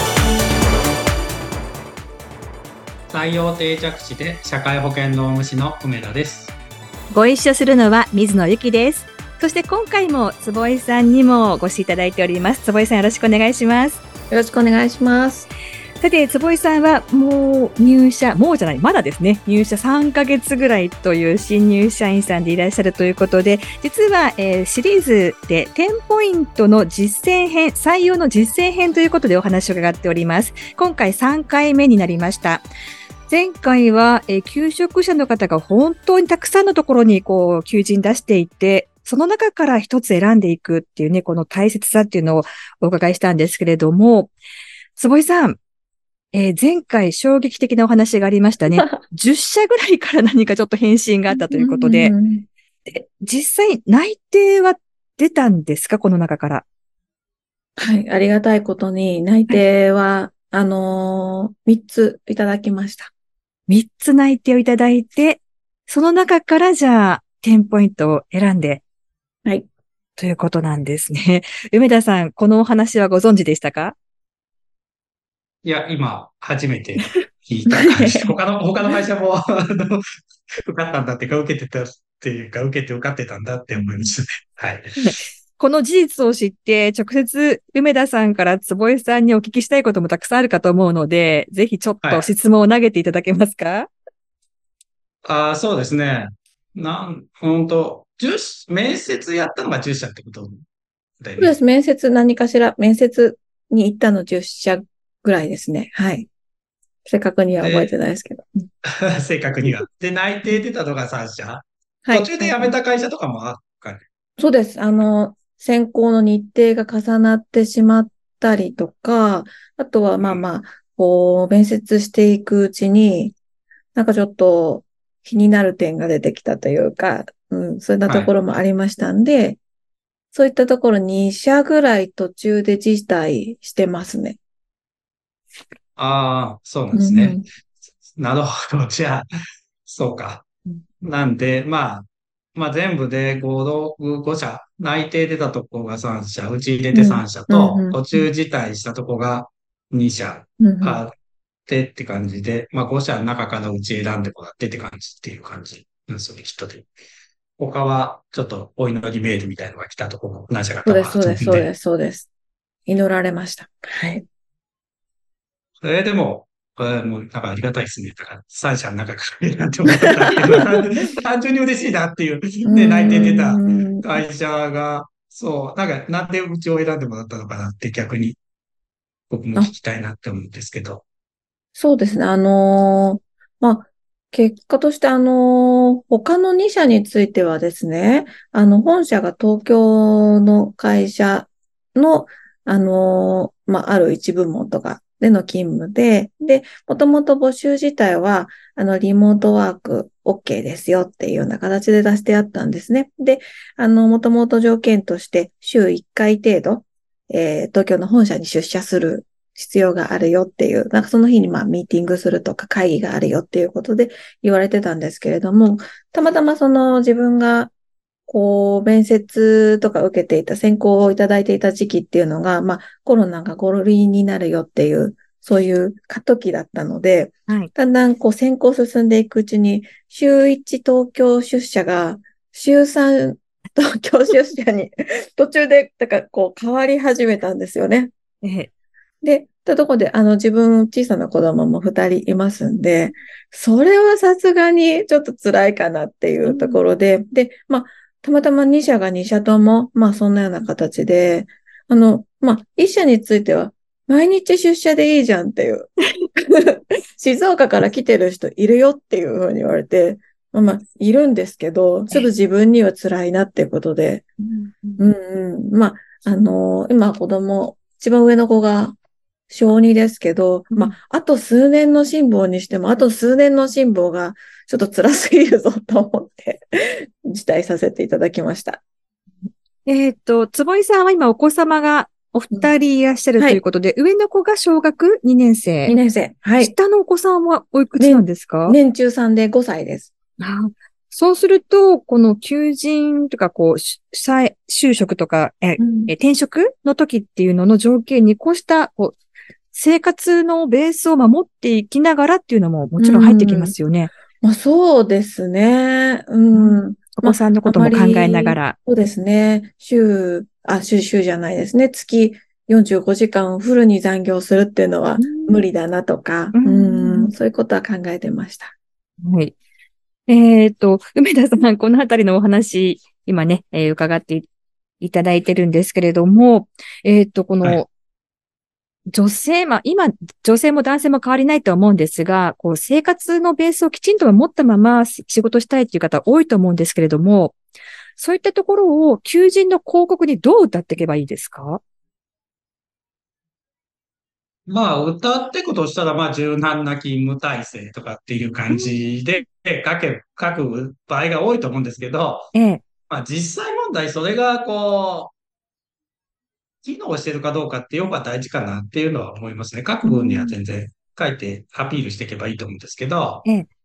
採用定着地で社会保険労務士の梅田です。ご一緒するのは水野由紀です。そして今回も坪井さんにもご視いただいております。坪井さんよろしくお願いします。よろしくお願いしますさて、坪井さんはもう入社、もうじゃない、まだですね、入社3ヶ月ぐらいという新入社員さんでいらっしゃるということで、実は、えー、シリーズで10ポイントの実践編、採用の実践編ということでお話を伺っております。今回3回目になりました。前回は、えー、求職者の方が本当にたくさんのところにこう求人出していて、その中から一つ選んでいくっていうね、この大切さっていうのをお伺いしたんですけれども、坪井さん、えー、前回衝撃的なお話がありましたね。10社ぐらいから何かちょっと返信があったということで、で実際内定は出たんですか？この中から。はい、ありがたいことに内定は、はい、あのー、3ついただきました。3つ内定をいただいて、その中からじゃあ10ポイントを選んで。はい。ということなんですね。梅田さん、このお話はご存知でしたか？いや、今、初めて聞いた感じ。他の、他の会社も、あの、受かったんだっていうか、受けてたっていうか、受けて受かってたんだって思いますね。はい。この事実を知って、直接、梅田さんから坪井さんにお聞きしたいこともたくさんあるかと思うので、ぜひちょっと質問を投げていただけますか、はい、ああ、そうですね。なん、本当面接やったのが10社ってことだよね。そうです。面接何かしら、面接に行ったの10社ぐらいですね。はい。正確には覚えてないですけど。正確には。で、内定出たのが3社。はい。途中で辞めた会社とかもあったね。そうです。あの、選考の日程が重なってしまったりとか、あとはまあまあ、こう、面接していくうちに、なんかちょっと気になる点が出てきたというか、うん、そういったところもありましたんで、はい、そういったところ2社ぐらい途中で辞退してますね。ああ、そうなんですね。うんなるほど。じゃあ、そうか。なんで、まあ、まあ全部で5、5社、内定出たとこが3社、うち入れて3社と、途中辞退したとこが2社あってって感じで、まあ5社の中からうち選んでもらってって感じっていう感じなんですよね、きっとで。他は、ちょっとお祈りメールみたいなのが来たところ何社かそうです、そうです、そうです、そうです。祈られました。はい。えー、でも、これもうなんかありがたいですね。だから三社の中から選んでもらったっていうのは、単純に嬉しいなっていう、ね、内定出た会社が、そう、なんかなんでうちを選んでもらったのかなって逆に僕も聞きたいなって思うんですけど。そうですね。あのー、まあ、結果として、あのー、他の2社についてはですね、あの、本社が東京の会社の、あのー、まあ、ある一部門とかでの勤務で、で、もともと募集自体は、あの、リモートワーク OK ですよっていうような形で出してあったんですね。で、あの、もともと条件として週1回程度、えー、東京の本社に出社する必要があるよっていう、なんかその日にまあミーティングするとか会議があるよっていうことで言われてたんですけれども、たまたまその自分がこう、面接とか受けていた、選考をいただいていた時期っていうのが、まあ、コロナが5類になるよっていう、そういう過渡期だったので、はい、だんだんこう、選考進んでいくうちに、週1東京出社が、週3東京出社に 途中で、だからこう、変わり始めたんですよね。えで、たとこで、あの、自分、小さな子供も二人いますんで、それはさすがにちょっと辛いかなっていうところで、うん、で、まあ、たまたま2社が2社とも、まあそんなような形で、あの、まあ1社については、毎日出社でいいじゃんっていう。静岡から来てる人いるよっていうふうに言われて、まあまあ、いるんですけど、ちょっと自分には辛いなっていうことで、うんうん、まあ、あのー、今子供、一番上の子が小児ですけど、まあ、あと数年の辛抱にしても、あと数年の辛抱がちょっと辛すぎるぞと思って、辞退させていただきました。えっ、ー、と、坪井さんは今お子様がお二人いらっしゃるということで、上の子が小学2年生。2年生。はい。下のお子さんはおいくつなんですか、年中さんで5歳です。あそうすると、この求人とか、こう、就職とか、えうんえ転職の時っていうのの条件に、こうした、こう、生活のベースを守っていきながらっていうのももちろん入ってきますよね。まあそうですね。うん。お子さんのことも考えながら。そうですね。週、あ、週、週じゃないですね。月45時間フルに残業するっていうのは無理だなとか、うんうん、そういうことは考えてました。はい。えっ、と、梅田さん、このあたりのお話、今ね、えー伺っていいただいてるんですけれども、えっ、と、この、はい女性、まあ、今、女性も男性も変わりないとは思うんですが、こう、生活のベースをきちんと持ったまま仕事したいという方多いと思うんですけれども、そういったところを求人の広告にどう歌っていけばいいですか？まあ、歌ってことしたら、まあ、柔軟な勤務体制とかっていう感じで書け、書く場合が多いと思うんですけど、ええ。まあ、実際問題、それが、こう、機能してるかどうかっていうのが大事かなっていうのは思いますね。書く分には全然書いてアピールしていけばいいと思うんですけど、ええ。